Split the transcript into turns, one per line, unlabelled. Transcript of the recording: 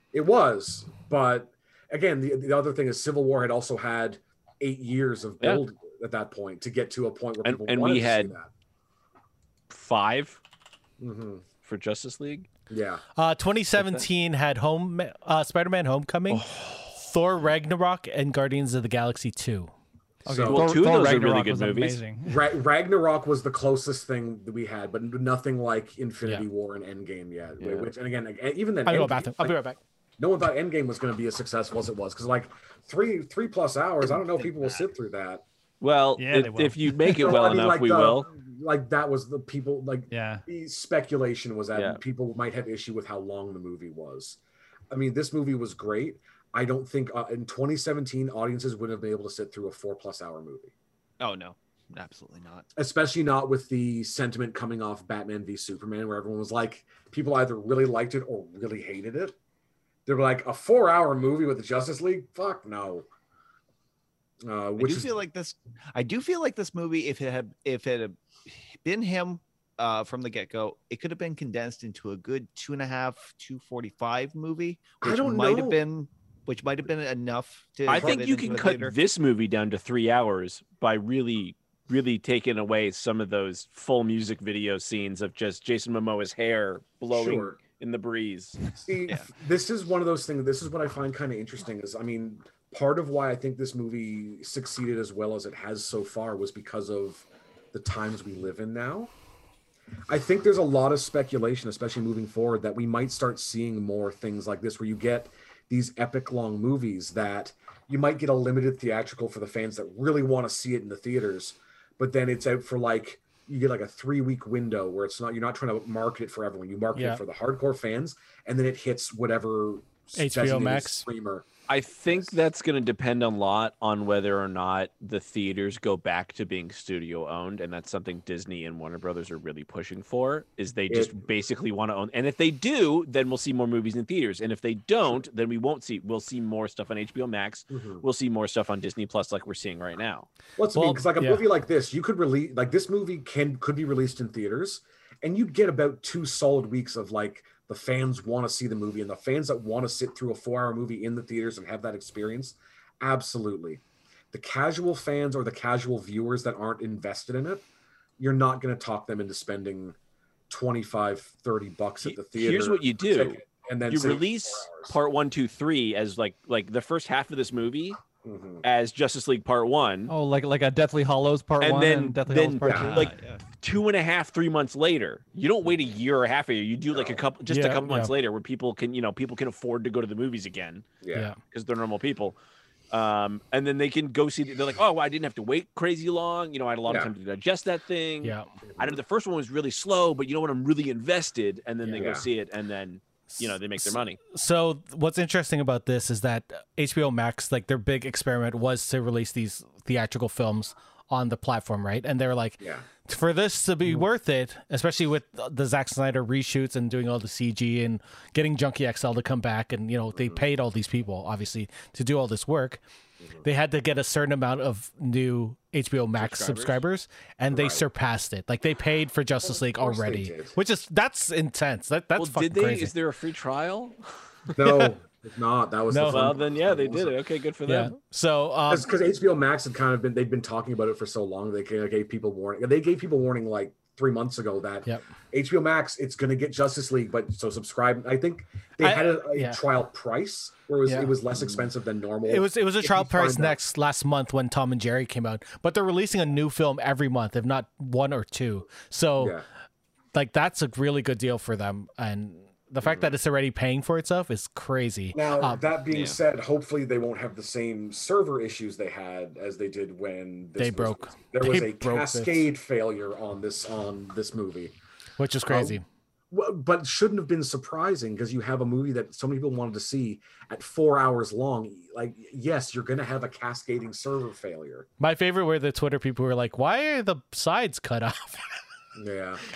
It was, but again, the, the other thing is Civil War had also had eight years of
Yeah.
build at that point to get to a point where
And-
people
and
wanted
we
to see
had-
that.
Five
Mhm.
for Justice League.
Yeah.
Uh, 2017 had Home uh, Spider-Man: Homecoming, Thor: Ragnarok, and Guardians of the Galaxy 2.
So-
Well, two of those are really
Ragnarok
good
was
movies.
Amazing.
Ra- Ragnarok was the closest thing that we had, but nothing like Infinity
Yeah.
War and Endgame yet.
Yeah.
Which, and again, like, even then,
I'll go
Endgame,
bathroom. I'll be right back.
no one thought Endgame was going to be as successful as it was because like three three plus hours, I don't know if people will sit through that.
Well,
Yeah,
if-
they will.
if you make it
No,
well
I mean,
enough,
like,
we
the-
will.
Like that was the people like
Yeah.
the speculation was that
Yeah.
people might have issue with how long the movie was. I mean, this movie was great. I don't think uh, in 2017 audiences wouldn't have been able to sit through a four plus hour movie,
Oh no, absolutely not.
especially not with the sentiment coming off Batman v Superman, where everyone was like, people either really liked it or really hated it. They were like, a four hour movie with the Justice League? Fuck no. Uh,
I
which
do
is
feel like this. I do feel like this movie, if it had, if it had been him uh, from the get go, it could have been condensed into a good two and a half, two forty five movie,
I
which
don't
might
know.
have been, which might have been enough to.
I
have
think
it
you
into
can
the
cut
theater.
this movie down to three hours by really, really taking away some of those full music video scenes of just Jason Momoa's hair blowing
Sure.
in the breeze.
See,
Yeah.
this is one of those things. This is what I find kind of interesting. Is I mean, part of why I think this movie succeeded as well as it has so far was because of the times we live in now. I think there's a lot of speculation, especially moving forward, that we might start seeing more things like this, where you get these epic long movies that you might get a limited theatrical for the fans that really want to see it in the theaters, but then it's out for like you get like a three week window where it's not you're not trying to market it for everyone. You market
Yeah.
it for the hardcore fans, and then it hits whatever
HBO
designated
Max.
streamer.
I think that's going to depend a lot on whether or not the theaters go back to being studio owned, and that's something Disney and Warner Brothers are really pushing for. Is they just
It-
basically want to own, and if they do, then we'll see more movies in theaters, and if they don't, then we won't see. We'll see more stuff on HBO Max. We'll see more stuff on Disney Plus, like we're seeing right now.
What's
Well,
mean? Because like Mm-hmm. a
yeah.
movie like this, you could release like this movie can could be released in theaters, and you'd get about two solid weeks of like the fans want to see the movie and the fans that want to sit through a four hour movie in the theaters and have that experience. Absolutely, the casual fans or the casual viewers that aren't invested in it, you're not going to talk them into spending 25 30 bucks at the theater
Here's what you
for a
do.
ticket, and then
you
sit for four
release
hours.
part one, two, three as like like the first half of this movie
Mhm.
as Justice League Part One.
Oh, like like a Deathly Hollows part
And
one
then-
and Deathly
then-
Hollows part
uh,
yeah.
two.
like- Two and a half, three months later, you don't wait a year or half a year. You do like a
No.
couple, just a
Yeah,
couple
yeah.
months later, where people can you know people can afford to go to the movies again
yeah.
Yeah.
because they're normal people. Um, and then they can go see. the- They're like, oh, I didn't have to wait crazy long. You know, I had a lot of
Yeah.
time to digest that thing.
Yeah.
I know the first one was really slow, but you know what? I'm really invested, and then they
Yeah.
go see it, and then you know they make their money.
So th- what's interesting about this is that HBO Max, like their big experiment, was to release these theatrical films on the platform, right? And they're like,
Yeah.
for this to
Mm.
be worth it, especially with the Zack Snyder reshoots and doing all the CG and getting Junkie XL to come back, and you know
Mm-hmm.
they paid all these people obviously to do all this work.
Mm-hmm.
They had to get a certain amount of new HBO Max subscribers, and they
Right.
surpassed it. Like they paid for Justice League
course they
already,
did.
which is that's intense. That that's
well,
fucking
did they?
crazy.
Is there a free trial?
No, it's not. That was
No.
the fun
Well, then yeah, they did
part.
it. Okay, good for
yeah.
them.
So um,
because HBO Max had kind of been they've been talking about it for so long. They kinda gave people warning. They gave people warning like three months ago that
Yep.
HBO Max it's going to get Justice League, but so subscribe. I think they
I-
had a, a
yeah.
trial price where it was,
Yeah.
it was less expensive than normal.
It was it was a
if
trial
you find
price
out-
next last month when Tom and Jerry came out, but they're releasing a new film every month, if not one or two. So
yeah.
like that's a really good deal for them, and the fact that it's already paying for itself is crazy.
Now
Um,
that being
yeah.
said, hopefully they won't have the same server issues they had as they did when this
They
was-
broke-
There
they
was a
broke this.
cascade failure on this on this movie.
which
Um,
is crazy.
Well, but shouldn't have been surprising because you have a movie that so many people wanted to see at four hours long. E, Like, yes, you're going to have a cascading server failure.
My favorite were the Twitter people who were like, "Why are the sides cut off?"
Yeah,